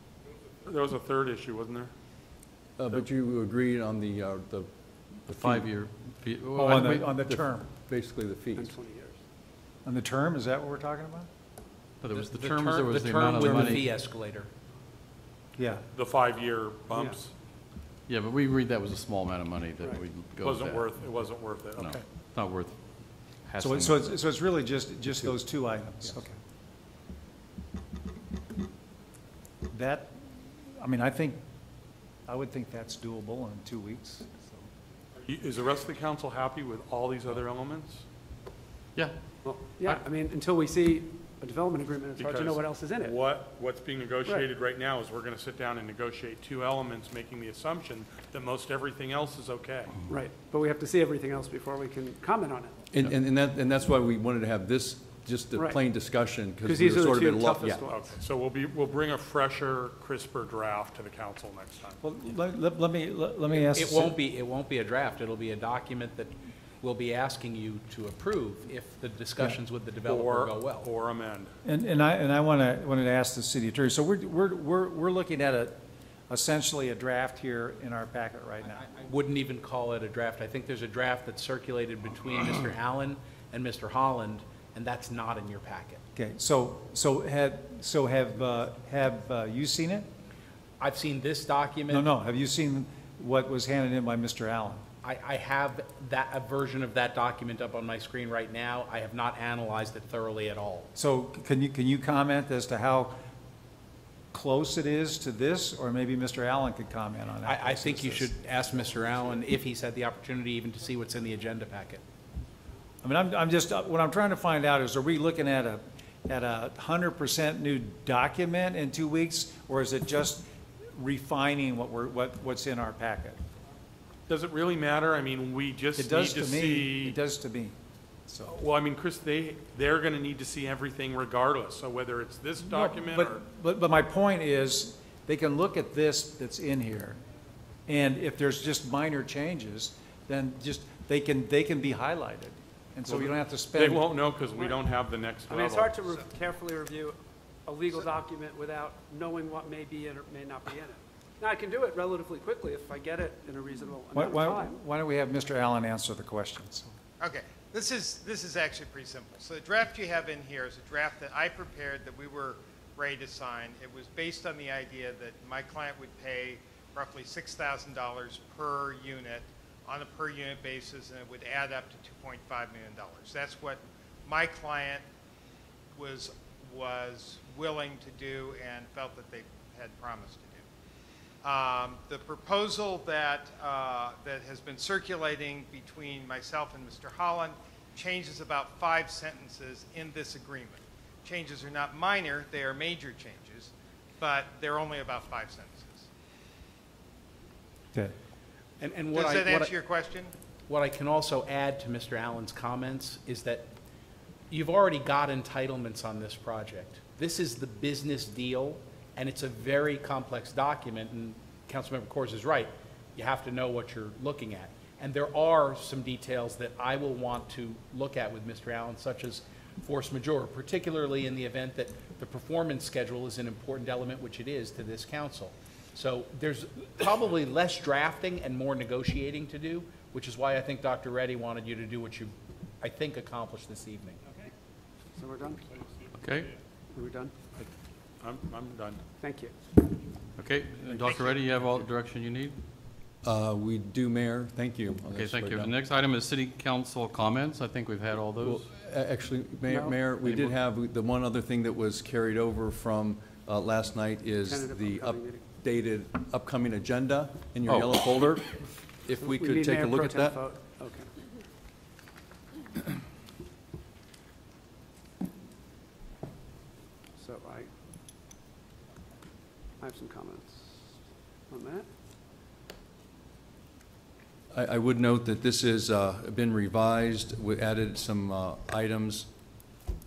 There was a third issue, wasn't there? Uh, But you agreed on the, uh, the. The fee, five-year fee. oh, on the, on the term? Basically the fees. On the term, is that what we're talking about? But it was the term, there was the amount The of term with the money. fee escalator. Yeah, The five-year bumps Yeah, but we agreed that was a small amount of money that we'd go with wasn't that. worth, it wasn't worth it, No, okay. Not worth so, hassling. it- so it's, so it's really just, just those two items, okay. That, I mean, I think, I would think that's doable in two weeks, so. You- Is the rest of the council happy with all these other elements? Yeah, Well, yeah, I mean, until we see a development agreement, it's hard to know Because what else is in it. What, what's being negotiated right now is we're gonna sit down and negotiate two elements, making the assumption that most everything else is okay. Right, but we have to see everything else before we can comment on it. And, and and that, and that's why we wanted to have this, just a Right. plain discussion, Because because we these were are the sort of two in love. toughest yeah. ones. Okay, so we'll be, we'll bring a fresher, crisper draft to the council next time. Well, let, let- let me, let let me ask. It won't be, it won't be a draft, it'll be a document that we'll be asking you to approve if the discussions with the developer Or- go well. Or amend. And, and I, and I want to, wanted to ask the city attorney, so we're, we're, we're, we're looking at a, essentially a draft here in our packet right now. I wouldn't even call it a draft. I think there's a draft that's circulated between Mr. Allen and Mr. Holland, and that's not in your packet. Okay, so, so had, so have, uh, have uh, you seen it? I've seen this No, document. no, have you seen what was handed in by Mr. Allen? I, I have that, a version of that document up on my screen right now. I have not analyzed it thoroughly at all. So can you, can you comment as to how close it is to this, or maybe Mr. Allen could comment on that? I, I think you should ask Mr. Allen if he's had the opportunity even to see what's in the agenda packet. I mean, I'm, I'm just, uh, what I'm trying to find out is, are we looking at a, at a hundred percent new document in two weeks? Or is it just refining what we're, what, what's in our packet? Does it really matter? I mean, we just It need does to to me, see. it does to me, so. Well, I mean, Chris, they, they're gonna need to see everything regardless, so whether it's this document But- or. But, but my point is, they can look at this that's in here, and if there's just minor changes, then just, they can, they can be highlighted. And so you don't have to spend. They won't know because we don't have the next I level. mean, it's hard to re- carefully review a legal document without knowing what may be in or may not be in it. Now, I can do it relatively quickly if I get it in a reasonable Why, amount of why, time. why don't we have Mr. Allen answer the questions? Okay, this is, this is actually pretty simple. So the draft you have in here is a draft that I prepared that we were ready to sign. It was based on the idea that my client would pay roughly six thousand dollars per unit on a per unit basis, and it would add up to two point five million dollars. That's what my client was, was willing to do and felt that they had promised to do. Um, The proposal that, uh, that has been circulating between myself and Mr. Holland changes about five sentences in this agreement. Changes are not minor, they are major changes, but they're only about five sentences. Okay. And, and what I. Does that what I- answer your question? What I can also add to Mr. Allen's comments is that you've already got entitlements on this project. This is the business deal, and it's a very complex document, and Councilmember Corrs is right. You have to know what you're looking at. And there are some details that I will want to look at with Mr. Allen, such as force majeure, particularly in the event that the performance schedule is an important element, which it is to this council. So there's probably less drafting and more negotiating to do, which is why I think Dr. Reddy wanted you to do what you, I think, accomplished this evening. So we're done? okay, We're done? I'm, I'm done. Thank you. okay. Dr. Reddy, you have all the direction you need? Uh, we do, Mayor, thank you. on Okay, this thank right you. now. The next item is city council comments. I think we've had all Well, those. a- Actually, Mayor, No. Mayor, we did Anymore? have, the one other thing that was carried over from uh, last night is Tentative the upcoming meeting. updated upcoming agenda in your Oh. yellow folder. If we could need take a Mayor look Pro at Tem that. vote. Okay. So I, I have some comments on that. I, I would note that this has been revised, we added some uh, items